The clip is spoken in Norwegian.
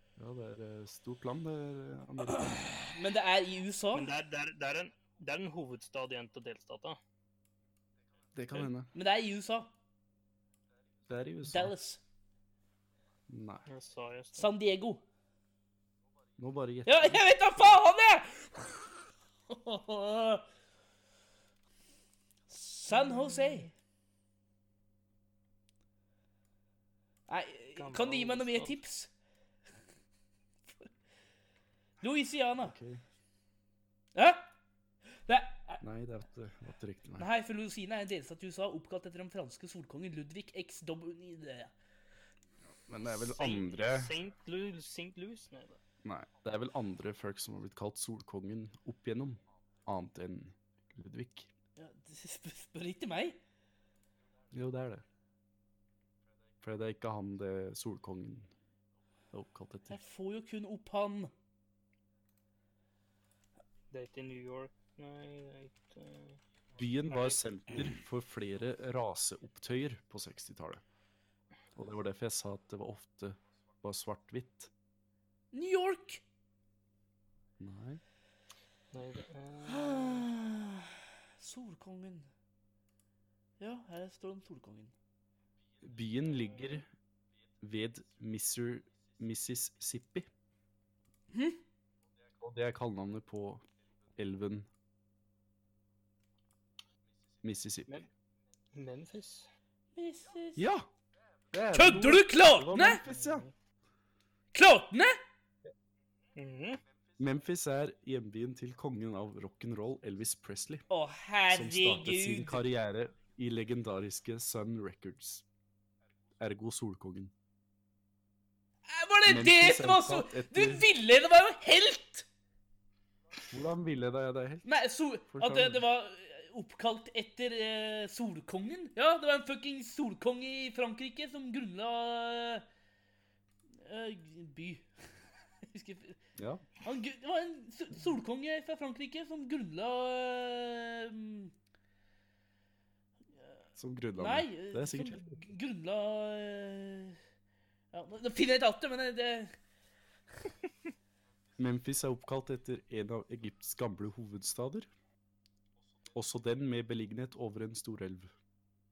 Ja, det er eh, stort land, det er eh, Amerika. Men det er i USA? Men det er, det er, det er, en, det er en hovedstad igjen til delstata. Det kan hende. Men det er i USA. Det er i USA. Dallas. Nei. Det sa jeg i stad. San Diego. Nå bare gjett. Ja, jeg vet da faen, jeg! San Jose. Nei, kan du gi meg noe mer tips? Louisiana. Ok. Hæ? Det er Nei, det var ikke- det var ikke riktig. Nei. Nei, for Louisiana er en delstat i USA oppkalt etter den franske solkongen Ludvig X. W. Men det er vel Saint- andre Saint Louis, Saint Louis? Nei da. Nei, det er vel andre folk som har blitt kalt Solkongen opp igjennom, annet enn Ludvig. Ja, sp- Spør ikke meg. Jo, det er det. For det er ikke han det Solkongen er oppkalt etter. Jeg får jo kun opp han. Det er ikke New York. Nei, det er ikke eh, Byen var senter for flere raseopptøyer på 60-tallet. Og det var derfor jeg sa at det var ofte var svart-hvitt. New York! Nei. Nei, det er Ah, Solkongen. Ja, her står den Solkongen. Byen ligger ved Missou- Mississippi. Hm? Og det er kallenavnet på elven Mississippi. Men- Memphis. Mrs. Ja! det er Kødder noe. du? Det var Klatne? Memphis, ja. Klatne? Mhm. Memphis er hjembyen til kongen av rock'n'roll Elvis Presley, Å, som startet sin herregud! karriere i legendariske Sun Records. Ergo Solkongen. Var det det Memphis som var så er oppkalt Du etter- villeder meg jo helt! Hvordan ville jeg deg helt? Nei, so at det, Forstår. det var oppkalt etter eh, solkongen? Ja, det var en fucking solkonge i Frankrike som grunnla eh, eh, by. Jeg husker ikke. Ja. Han, gru- det var en so- solkonge fra Frankrike som grunnla eh, mm, Som grunnlag. Nei, Det er sikkert. som gr- grunnla eh, ja, nå- Nå finner jeg ikke alt det, men det, det Memphis er oppkalt etter en av Egypts gamle hovedstader. Også den med beliggenhet over en stor elv.